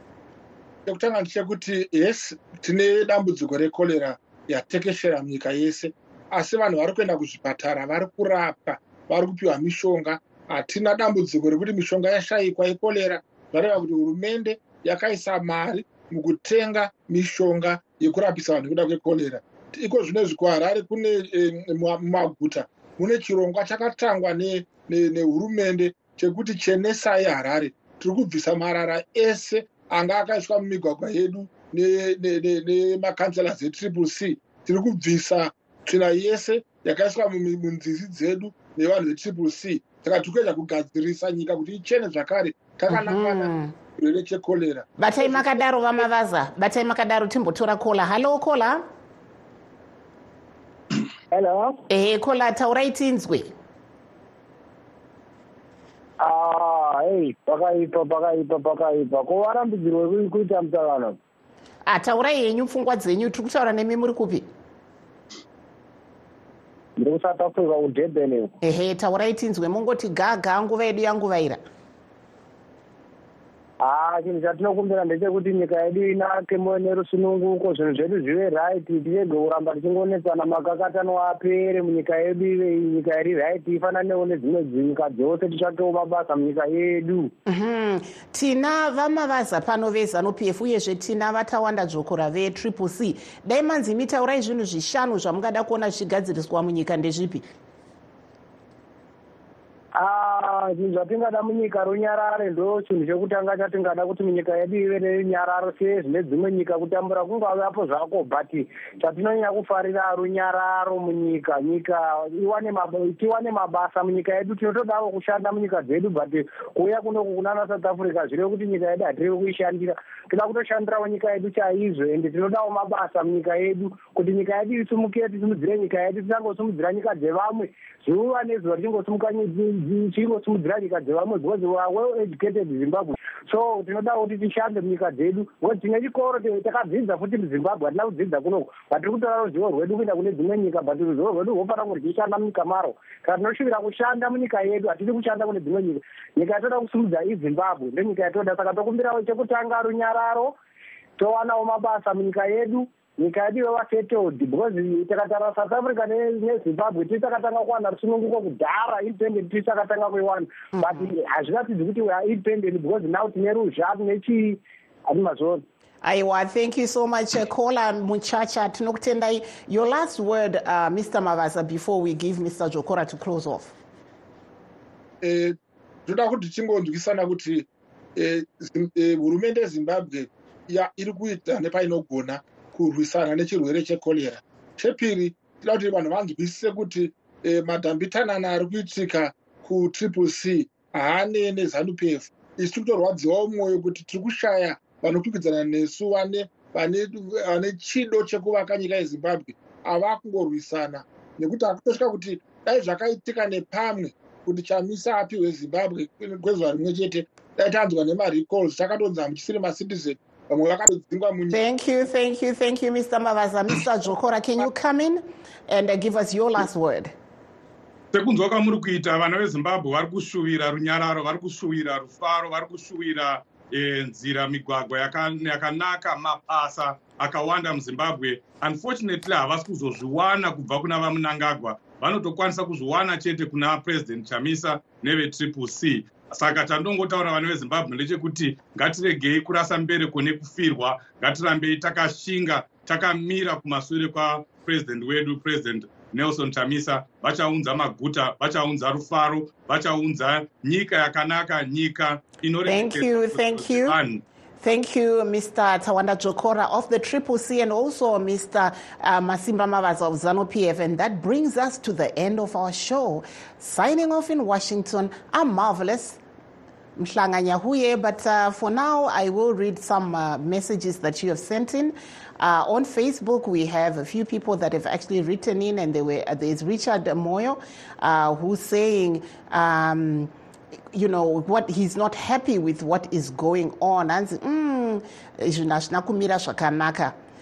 chekutanga ndechekuti yes tine dambudziko rekorera yatekeshera munyika yese asi vanhu vari kuenda kuzvipatara vari kurapwa vari kupiwa mishonga. Hatina dambudziko rekuti mishonga yashayikwa yekorera zvareva kuti hurumende yakaisa mari mukutenga mishonga yekurapisa vanhu nekuda kwekorera iko zvino izvi kuharare kune mumaguta mune chirongwa chakatangwa nehurumende chekuti chenesai harare. Tiri kubvisa marara ese anga akaiswa mumigwagwa yedu nemakansela zetriple c. Tiri kubvisa tsvina yese yakaiswa munzizi dzedu nevanhu vetriple c. Saka tiri kuedza kugadzirisa nyika kuti ichene zvakare takanangana chirwere chekorera batai makadaro vamavaza batai makadaro timbotora kola. Halo kola? Hello? Ehe kola taurai tinzwe. Ah hey pakaipa pakaipa pakaipa. Ko varambidzirwe kuita mutsakano ah taurai henyu pfungwa dzenyu tiri kutaura nemi muri kupi ndiri kusouth africa kudurban ehe taurai tinzwe mungoti gaga nguva yedu yanguvaira haa chinhu chatinokumbira ndechekuti nyika yedu inake nerusununguko zvinhu zvedu zvive right tirege kuramba tichingonetsana makakatano apere munyika yedu ive nyika iri right ifananewo nedzimwe dzinyika dzose titsvakewo mabasa munyika yedu. Mhm. tina vamavaza pano vezanup f uyezve tina vatawanda dzvokora vetriple c. Dai manzi mitaurai zvinhu zvishanu zvamungada kuona zvichigadziriswa munyika ndezvipi? Ah, zvinhu zvatingada munyika runyarare ndo chinhu chekutanga chatingada kuti munyika yedu ive nerunyararo sezvine dzimwe nyika kutambura kungavapo zvako but chatinonyanya kufarira runyararo munyika. Nyika tiwane mabasa munyika yedu tinotodawo kushanda munyika dzedu but kuuya kunoku kunana south africa zvireve kuti nyika yedu hatireve kuishandira. Toda kutoshandirawo nyika yedu chaizvo ende tinodawo mabasa munyika yedu kuti nyika yedu isumukire tisimudzire nyika yedu tisangosimudzira nyika dzevamwe. Zuva nezuva tichingosimuka tichingosimudzira nyika dzevamwe because well educated zimbabwe. So tinoda kuti tishande munyika dzedu because tine chikoro takadzidza futi muzimbabwe hatina kudzidza kunoko vatiri kutora ruzivo rwedu kuenda kune dzimwe nyika but ruzivo rwedu rwofanira kunge tichishanda munyika maro. Kana tinoshuvira kushanda munyika yedu hatidi kushanda kune dzimwe nyika. Nyika yatoda kusumudza izimbabwe ndonyika yatoda. Saka tokumbirawo chekutanga runyararo towanawo mabasa munyika yedu nyika yedu yova settled because takatara south africa nezimbabwe tiri takatanga kuwana rusununguko kudhara independent tiri takatanga kuiwana. But hazviratidzi kuti weare independent because now tine ruzha tine chii hati mazvoni aiwa thank you so much kola uh, muchacha tinokutendai your last word uh, mr mavasa before we give mr jokora to close off. Eh, toda kuti tingonzwisana kuti eh, eh, hurumende yezimbabwe iri kuita nepainogona kurwisana nechirwere chekorera chepiri tida kuti vanhu vanzwisise kuti e, madhambitanana ari kuitika kutriple c haane nezanup f isi tiri kutorwadziwawo mwoyo kuti tiri kushaya vanokwikwidzana nesu vane chido chekuvaka nyika yezimbabwe. Ava kungorwisana nekuti hakutosvika kuti dai zvakaitika nepamwe kuti chamisa apiwe zimbabwe kwezuva rimwe chete dai tanzwa nemarecalls takatonzi hamuchisiri macitizen Thank you, thank you, thank you, Mr. Mavaza. Mr. Jokora, can you come in and uh, give us your last word? sekunzwa kwamuri kuita vana vezimbabwe vari kushuvira runyararo vari kushuvira rufaro vari kushuvira e, nzira migwagwa yakanaka mabasa akawanda muzimbabwe unfortunately havasi kuzozviwana kubva kuna vamunangagwa vanotokwanisa kuzviwana chete kuna president chamisa nevetriple c saka chandongotaura vana vezimbabwe ndechekuti ngatiregei kurasa mbereko nekufirwa ngatirambei takashinga takamira kumashure kwapurezidendi wedu purezidendi nelson chamisa vachaunza maguta vachaunza rufaro vachaunza nyika yakanaka nyika inorevanhu Thank you, Mr. Tawanda Jokora of the Triple C and also Mr. Uh, Masimba Mavaza of ZANU PF. And that brings us to the end of our show. Signing off in Washington, I'm Marvelous. Mhlanga Nyahuye, but uh, for now I will read some uh, messages that you have sent in. Uh, on Facebook, we have a few people that have actually written in, and were, there's Richard Moyo uh, who's saying, um, you know, what he's not happy with what is going on. And mm,